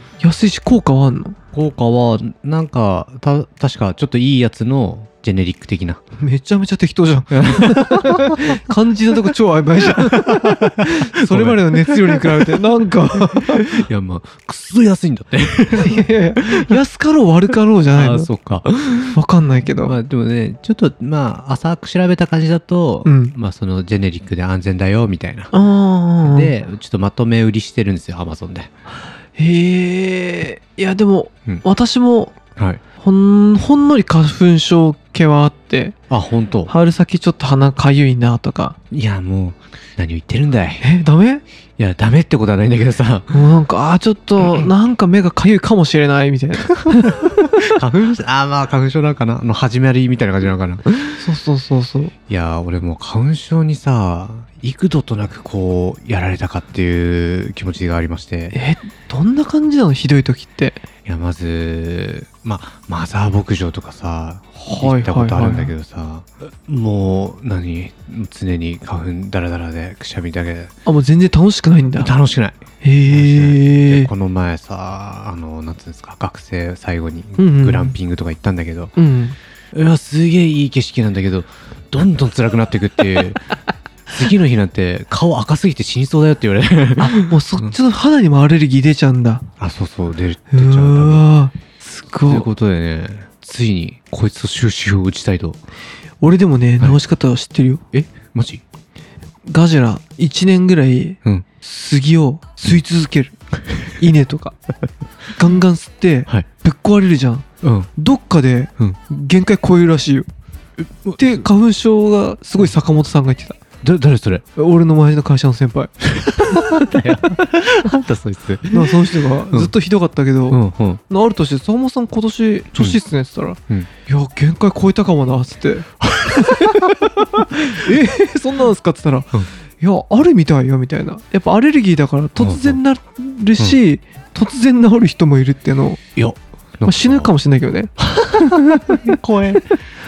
安いし効果はあんの効果はなんかた確かちょっといいやつのジェネリック的 なめちゃめちゃ適当じゃん。 漢字のとこ超曖昧じゃ ん。それまでの熱量に比べて、なんか、 いやまあくっそ安いんだっていやいやいや安かろう悪かろうじゃないああのそっかわかんないけど。まあでもねちょっとまあ浅く調べた感じだと、うんまあそのジェネリックで安全だよみたいな。ああ。、でちょっとまとめ売りしてるんですよアマゾンで。へえ、いやでも、うん私も、はい。ほん、ほんのり花粉症系はあって、あ本当。春先ちょっと鼻かゆいなとか。いやもう何を言ってるんだい。え、ダメいやダメってことはないんだけどさもうなんか、ああー、ちょっと、なんか目がかゆいかもしれないみたいな。 花粉症あーまあ花粉症なのかなあの始まりみたいな感じなのかな。 そうそうそうそう。いやー俺もう花粉症にさ幾度となくこうやられたかっていう気持ちがありましてえ、どんな感じなのひどい時って。いやまずまあマザー牧場とかさは行いはいはいったことあるんだけどさ、もう何常に花粉ダラダラでくしゃみだけであ、もう全然楽しくないんだ。楽しくない、へえで。この前さあのなんつうんですか学生最後にうんうんグランピングとか行ったんだけど、うん。うわすげえいい景色なんだけどどんどん辛くなっていくっていう 次の日なんて顔赤すぎて死にそうだよって言われるあ、もうそっちの肌にもアレルギー出ちゃうんだ。 あそうそう出るう出ちゃうんだわーすとごいうい。ことでねついにこいつと収集を打ちたいと俺でもね、はい直し方は知ってるよ。えマジガジラ、1年ぐらいうん杉を吸い続 ける。稲とか。ガンガン吸って、はいぶっ壊れるじゃん。うんどっかでうん限界超えるらしいよ。で、花粉症がすごい坂本さんが言ってだ誰それた。俺の前の会社の先 輩。あんたそいつなんかその人がずっとひどかったけど、うんうんあるとして、坂本さん今年調子いいっすねって言ったら、うんいや、限界超えたかもな、つって。 えそんなんすかって言ったら、いや、あるみたいよ、みたいな。やっぱアレルギーだから突然なるし、突然治る人もいるっていうのを、いやまあ、死ぬかももしれないけどね。怖え